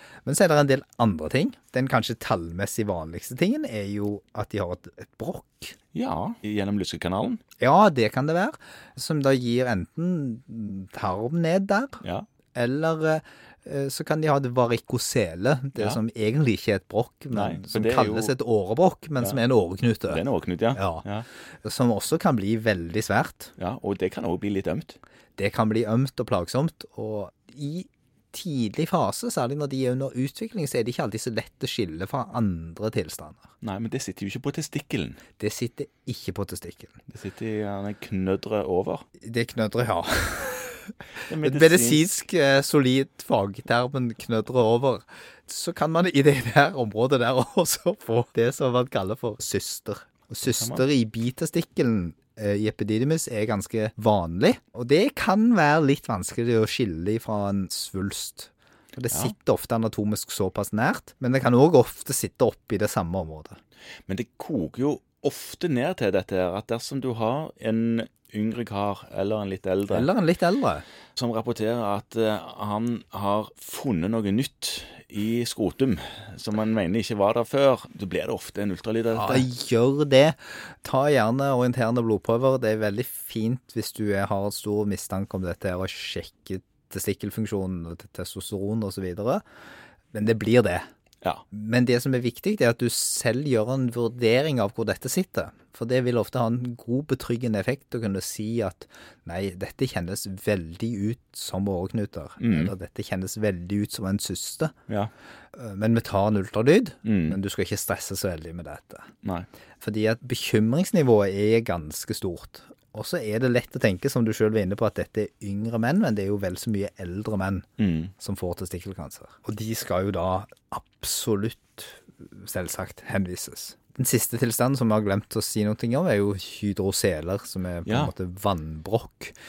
Men så er det en del andre ting. Den kanskje tallmessig vanligste tingen er jo at de har et, et brokk. ja. Gjennom lyskekanalen. Ja, det kan det være. Som da gir enten tarm ned der, Ja. eller eh, så kan de ha et varikosele. Det Ja, som egentlig ikke er et brokk, men Nei, for som det er kalles jo- et årebrokk, men Ja. som er en åreknute. Det er en åreknut, ja. Ja. ja. Som også kan bli veldig svært. Ja, Og det kan òg bli litt ømt. Det kan bli ømt og plagsomt. Og i tidlig fase, særlig når de er under utvikling, så er det ikke alltid så lett å skille fra andre tilstander. Nei, men det sitter jo ikke på testikkelen. Det sitter ikke på testikkelen. Det sitter gjerne knødret over. Det knødrer, ja. Det er Et medisinsk eh, solid fagtermen knødrer over. Så kan man i det der området der også få det som man kaller for syster. Og Syster i bitestikkelen eh, i epididymis er ganske vanlig, og det kan være litt vanskelig å skille fra en svulst. Og Det Ja. sitter ofte anatomisk såpass nært, men det kan òg ofte sitte oppi det samme området. Men det koker jo ofte ned til dette her, at dersom du har en yngre kar eller en litt eldre Eller en litt eldre. som rapporterer at eh, han har funnet noe nytt i skrotum som han mener ikke var der før, så blir det ofte en ultralyd av Ja, dette. gjør det. Ta gjerne orienterende blodprøver. Det er veldig fint hvis du er- har stor mistanke om dette her, og sjekke testikkelfunksjonen og testosteron osv. Men det blir det. Ja. Men det som er viktig, det er at du selv gjør en vurdering av hvor dette sitter. For det vil ofte ha en god, betryggende effekt å kunne si at nei, dette kjennes veldig ut som åreknuter. Eller dette kjennes veldig ut som en syste. ja. Eh, Men vi tar en ultralyd. Mm. Men du skal ikke stresse så veldig med dette. Nei. Fordi at bekymringsnivået er ganske stort. Og så er det lett å tenke, som du sjøl var inne på, at dette er yngre menn, men det er jo vel så mye eldre menn Mm. som får testikkelkrefter. Og de skal jo da absolutt, selvsagt, henvises. Den siste tilstanden som vi har glemt å si noe om, er jo hydroceler, som er på Ja. en måte vannbrokk.